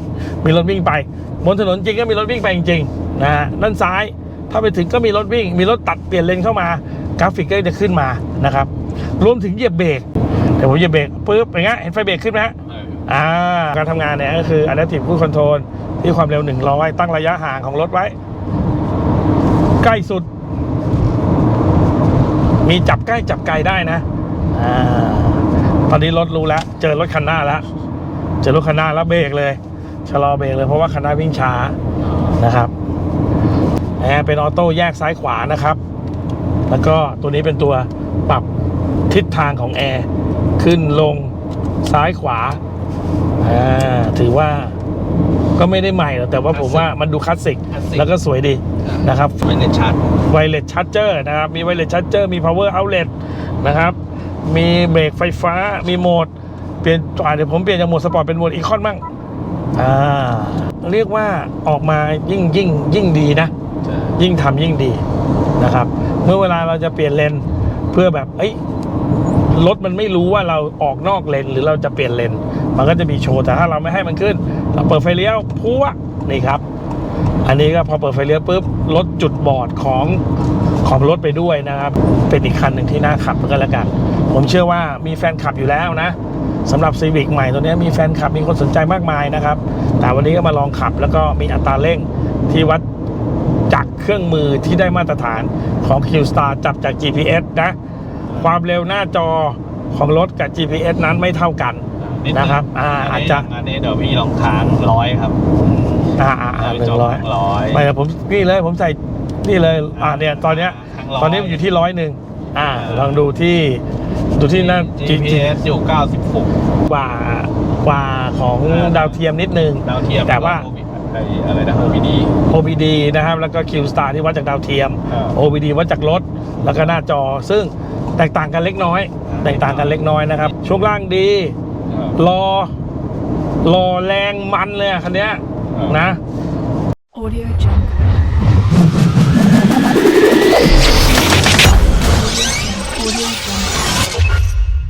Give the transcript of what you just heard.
มีรถวิ่งไป บนถนนจริงก็มีรถวิ่งไปจริงๆนะฮะด้านซ้ายถ้าไปถึงก็มีรถวิ่ง มีรถตัดเปลี่ยนเลนเข้ามากราฟิกก็จะขึ้นมานะครับ รวมถึงเหยียบเบรกเดี๋ยวผมเหยียบเบรกปุ๊บอย่างเงี้ยเห็นไฟเบรกขึ้นไหมฮะเอออ่าการทำงานเนี่ยก็คือ adaptive cruise control ที่ความเร็ว 100 ตั้งระยะห่างของรถไว้ ใกล้สุด มีจับใกล้จับไกลได้นะอ่าตอนนี้รถรู้แล้ว เจอรถคันหน้าแล้ว เจอรถคันหน้าแล้วเบรกเลยชะลอเบรกเลยเพราะว่าคันหน้าวิ่งช้านะครับแอร์เป็นออโต้แยกซ้ายขวานะครับ แล้วก็ตัวนี้เป็นตัวปรับทิศทางของแอร์ขึ้นลงซ้ายขวาอ่าถือว่า ก็ไม่ได้ใหม่หรอกแต่ว่าผมว่ามันดูคลาสสิกคลาสสิกแล้วก็สวยดีนะครับไม่ได้ชาร์จไวเลสชาร์เจอร์นะครับ มีไวเลสชาร์เจอร์มี power outlet นะครับ มีเบรกไฟฟ้ามีโหมด เปลี่ยนอ่าเดี๋ยวผมเปลี่ยนจากโหมดสปอร์ตเป็นโหมดอีคอนบ้างอ่าเรียกว่าออกมายิ่งยิ่งยิ่งดีนะยิ่งทำยิ่งดีนะครับ เมื่อเวลาเราจะเปลี่ยนเลนเพื่อแบบเอ้ยรถมันไม่รู้ว่าเราออกนอกเลนหรือเราจะเปลี่ยนเลนมันก็จะมีโชว์แต่ถ้าเราไม่ให้มันขึ้น เราเปิดไฟเลี้ยวพัวนี่ครับ อันนี้ก็พอเปิดไฟเลี้ยวปุ๊บลดจุดบอดของของรถไปด้วยนะครับ เป็นอีกคันหนึ่งที่น่าขับก็แล้วกัน ผมเชื่อว่ามีแฟนคลับอยู่แล้วนะสำหรับ Civic ใหม่ตัวนี้มีแฟนคลับมีคนสนใจมากมายนะครับ แต่วันนี้ก็มาลองขับแล้วก็มีอัตราเร่งที่วัดจากเครื่องมือที่ได้มาตรฐานของ Q-Star จับจาก GPS นะ ความเร็วหน้าจอของรถกับ GPS นั้นไม่เท่ากัน นะครับอ่าอาจจะอันนี้เดี๋ยวพี่ลองค้างร้อยครับอ่าอ่าอ่าหนึ่งร้อยร้อยไม่แต่ผมนี่เลยผมใส่นี่เลยอ่าเนี่ยตอนเนี้ยทั้งร้อยตอนนี้มันอยู่ที่ร้อยหนึ่งอ่าลองดูที่ดูที่หน้า GPS อยู่ 96 กว่ากว่าของอ่าดาวเทียมนิดนึงดาวเทียมแต่ว่าไอ้อะไรนะ OBD OBD นะครับ แล้วก็ Q Star ที่วัดจากดาวเทียมอ่า OBD วัดจากรถ แล้วก็หน้าจอซึ่งแตกต่างกันเล็กน้อยอ่าแตกต่างกันเล็กน้อยนะครับ ช่วงล่างดี รอรอแรงมันเลยอะคันเนี้ยนะ Audio Jungle.